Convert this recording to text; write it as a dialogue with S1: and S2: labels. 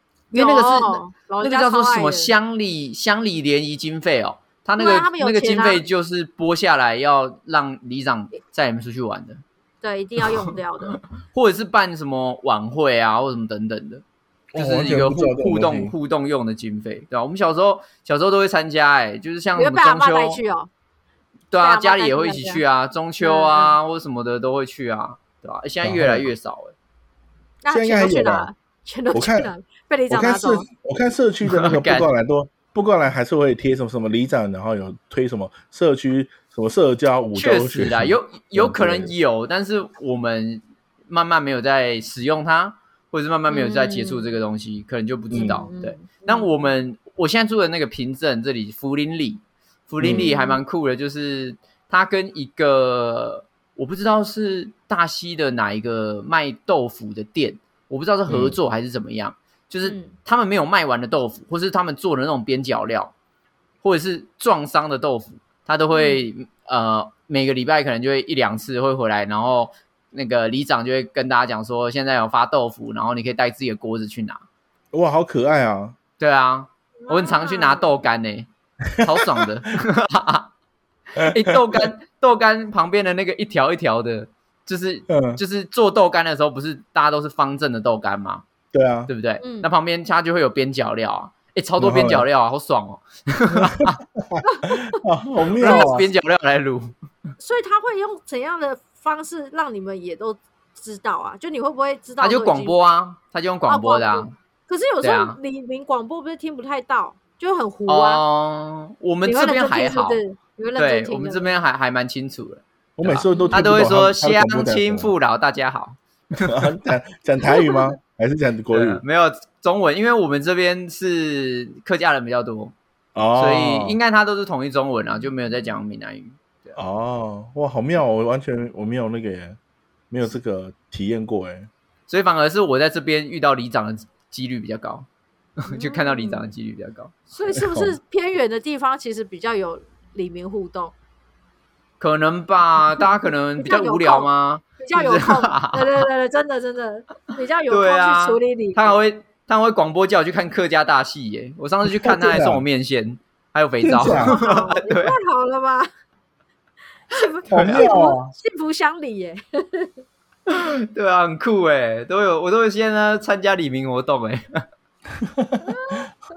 S1: 因为那个是那
S2: 有哦老
S1: 那
S2: 人
S1: 个
S2: 家
S1: 叫做
S2: 超爱
S1: 什么
S2: 的
S1: 乡里乡里联谊经费哦，他那
S2: 对
S1: 个、
S2: 啊他们有
S1: 那个
S2: 钱
S1: 经
S2: 啊
S1: 费就是拨下来要让里长带你们出去玩的，
S2: 对，一定要用掉的。
S1: 或者是办什么晚会啊，或什么等等的，就
S3: 哦
S1: 是
S3: 完
S1: 一
S3: 全
S1: 个
S3: 不
S1: 互
S3: 知道这种
S1: 互
S3: 东西
S1: 动互动用的经费，对吧、我们小时候小时候都会参加、哎，就是 像
S2: 你
S1: 什
S2: 会
S1: 么
S2: 被阿爸带
S1: 中秋，
S2: 去哦？
S1: 对啊，
S2: 被阿嬷
S1: 家里也会一
S2: 带去
S1: 起
S2: 嗯参加
S1: 去啊，中秋啊、或什么的都会去啊，对吧、现在越来越少哎了、
S2: 那
S3: 现在应该
S2: 全
S3: 还
S2: 都去
S3: 有吧
S2: 哪？全都
S3: 我
S2: 去
S3: 看
S2: 哪？被里
S3: 我
S2: 长拿
S3: 看
S2: 走
S3: 社。我看社区的那个 布
S1: 干
S3: 告栏都布告栏还是会贴什么什么里长，然后有推什么社区什么社交五
S1: 确
S3: 周
S1: 实
S3: 学
S1: 啊，有有可
S3: 对
S1: 能有，但是我们慢慢没有在使用它，或者是慢慢没有在接触这个东西，可能就不知道。
S2: 嗯
S1: 对
S2: 嗯，
S1: 那我们我现在住的那个平镇这里福林里，福林
S2: 嗯
S1: 里还蛮酷的，就是它跟一个我不知道是大溪的哪一个卖豆腐的店，我不知道是合作还是怎么样，就是
S2: 嗯
S1: 他们没有卖完的豆腐，或是他们做的那种边角料，或者是撞伤的豆腐，他都会、
S2: 嗯
S1: 呃每个礼拜可能就会一两次会回来，然后那个里长就会跟大家讲说，现在有发豆腐，然后你可以带自己的锅子去拿。
S3: 哇，好可爱啊！
S1: 对啊，我很常去拿豆干呢、超爽的。 哎、豆干豆干旁边的那个一条一条的，就是
S3: 嗯，
S1: 就是做豆干的时候，不是大家都是方正的豆干吗？
S3: 对啊，
S1: 对不对？
S2: 嗯
S1: 那旁边它就会有边角料啊，哎，超多边角料啊，好爽哦！
S3: 啊好
S1: 我
S3: 妙
S1: 用
S3: 啊！
S1: 边角料来卤，
S2: 哇，所以他会用怎样的方式让你们也都知道啊？就你会不会知道？
S1: 他就广。播啊，他就用广播的
S2: 啊
S1: 啊
S2: 广。可是有时
S1: 对
S2: 候
S1: 啊
S2: 你你广播不是听不太到，就很糊啊。
S1: 哦，我们
S2: 你会
S1: 这
S2: 认
S1: 边
S2: 真
S1: 还
S2: 听是
S1: 好
S2: 不，是？你会认真
S1: 对
S2: 听
S1: 我们
S2: 的
S1: 这边还还蛮清楚的，
S3: 我每次都
S1: 啊他
S3: 听不
S1: 都会
S3: 懂
S1: 说
S3: 他们他
S1: 乡
S3: 们广播在
S1: 亲
S3: 说
S1: 父老大家好。
S3: 什么 讲讲台 语吗？还是讲国
S1: 对啊
S3: 语？
S1: 没有中文，因为我们这边是客家人比较多，
S3: 哦，
S1: 所以应该他都是统一中文啊，就没有在讲闽南语。
S3: 哦，哇，好妙哦！我完全我没有那个耶，没有这个体验过哎。
S1: 所以反而是我在这边遇到里长的几率比较高，
S2: 嗯
S1: 就看到里长的几率比较高。
S2: 所以是不是偏远的地方其实比较有里民互动，
S1: 可能
S3: 嗯
S1: 吧，大家可能比较无聊 吗？
S2: 比较有
S1: 是
S2: 空
S1: 不是？
S2: 对对对对，真的真的比较有空
S1: 对啊
S2: 去处理你。
S1: 他还会他还会广播叫我去看客家大戏耶！我上次去看，他还送我面线，还有肥皂。
S3: 真假
S2: 好也
S1: 对
S2: 太好 了吧？幸福
S3: 好
S2: 幸
S3: 妙
S2: 福
S3: 啊
S2: 幸福乡里耶，
S1: 对啊，很酷哎，都有我都有先呢参加李明活动哎，